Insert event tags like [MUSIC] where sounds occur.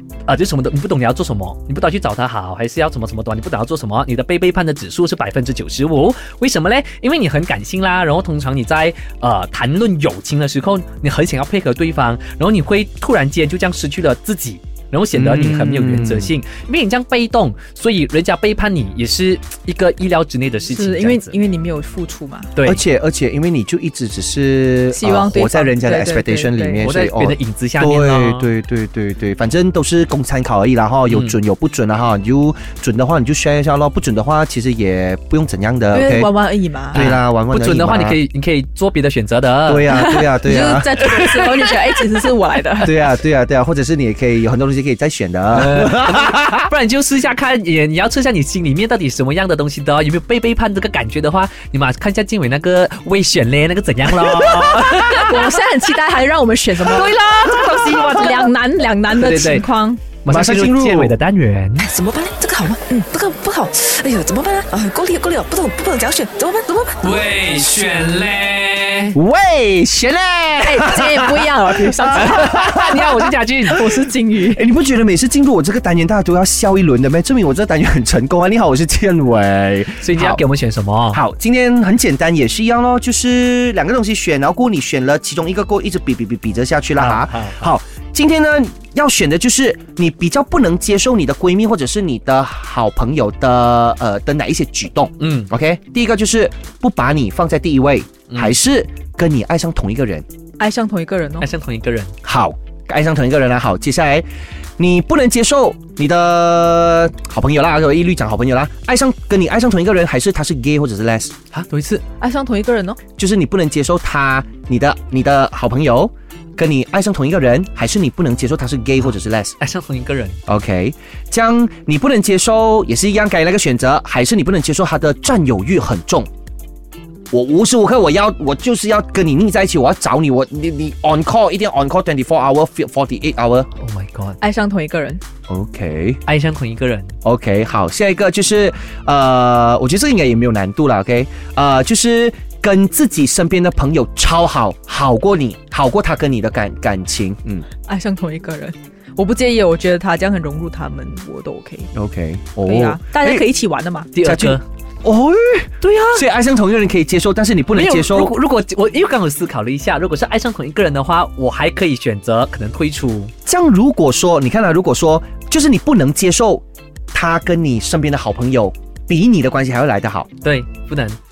啊，就什么都你不懂你要做什么，你不懂去找他好，还是要什么什么短，你不懂要做什么，你的被背叛的指数是百分之九十五，为什么嘞？因为你很感性啦，然后通常你在呃谈论友情的时候，你很想要配合对方，然后你会突然间就这样失去了自己。然后显得你很没有原则性，嗯因为你这样被动，所以人家背叛你也是一个意料之内的事情。是因这为样子因为你没有付出嘛？对，嗯而且而且，因为你就一直只是希望呃对活在方人家的对对对 expectation 里对面，活所在以别人的。哦影子下面咯。对对对对，反正都是供参考而已啦哈，有嗯准有不准啦哈，你就准的话你就 share 一下咯，不准的话其实也不用怎样的因为，OK？玩玩而已嘛。对啦，玩玩啊不准的话，你可以以你呃可以做别的选择的。嘛。[LAUGHS] 对呀对呀对你就是啊呀。在做的时候，你觉 [LAUGHS] 得哎，其实是我来的。对呀，对呀，对呀，或者是你也可以有很多东西可以再选 [LAUGHS] 呃的，不然你就试一下看，也你要测一下你心里面到底什么样的东西的哦，有没有被背叛这个感觉的话，你嘛看一下建伟那个未选嘞，那个怎样咯？ [LAUGHS] 我现在很期待，还让我们选什么？对啦，这个东西哇，两难两难的对对对情况。马上进入建伟的单 [LAUGHS] 元。怎么办呢？这个好吗？嗯，这个不好。哎呦，怎么办呢？啊，够力够力了，不懂不懂怎样选，怎么办？怎么办？未选嘞，喂，选嘞！哎，这也不一样哦，比上 [LAUGHS] 次。你好，我是嘉俊，我是金鱼。哎，你不觉得每次进入我这个单元，大家都要笑一轮的吗？证明我这个单元很成功啊！你好，我是建伟，所以你要好给我们选什么？好，今天很简单，也是一样咯，就是两个东西选，然后过后你选了其中一个，过后一直比比比比着下去啦哈。好好，今天呢要选的就是你比较不能接受你的闺蜜或者是你的好朋友的呃的哪一些举动。嗯， OK，第一个就是不把你放在第一位，还是跟你爱上同一个人。爱上同一个人哦爱，上同一个人，好，爱上同一个人了。好，接下来你不能接受你的好朋友啦，我一律讲好朋友啦，爱上跟你爱上同一个人，还是他是 gay 或者是 les。啊，多一次，爱上同一个人哦，就是你不能接受他，你的你的好朋友跟你爱上同一个人，还是你不能接受他是 gay 或者是 les？OK，、爱上同一个人， OK，这样你不能接受也是一样，该那个选择，还是你不能接受他的占有欲很重。我无时无刻我要我就是要跟你腻在一起，我要找你，我你你 on call 一定要 on call twenty four hour forty eight hour。 ，Oh my God，爱上同一个人， OK 爱上同一个人， OK，好，下一个就是呃，我觉得这个应该也没有难度了。OK，呃，就是跟自己身边的朋友超好，好过你，好过他跟你的感感情。嗯爱上同一个人，我不介意，我觉得他这样很融入他们，我都 OK， ，OK，哦可以啊，大家可以以一起玩的嘛。第二嘉俊个。哦，对呀、所以爱上同一个人可以接受，但是你不能没有接如受。果如果我又刚好思考了一下，如果是爱上同一个人的话，我还可以选择可能退出。这样如果说你看啊，如果说就是你不能接受他跟你身边的好朋友比你的关系还要来得好。对，不能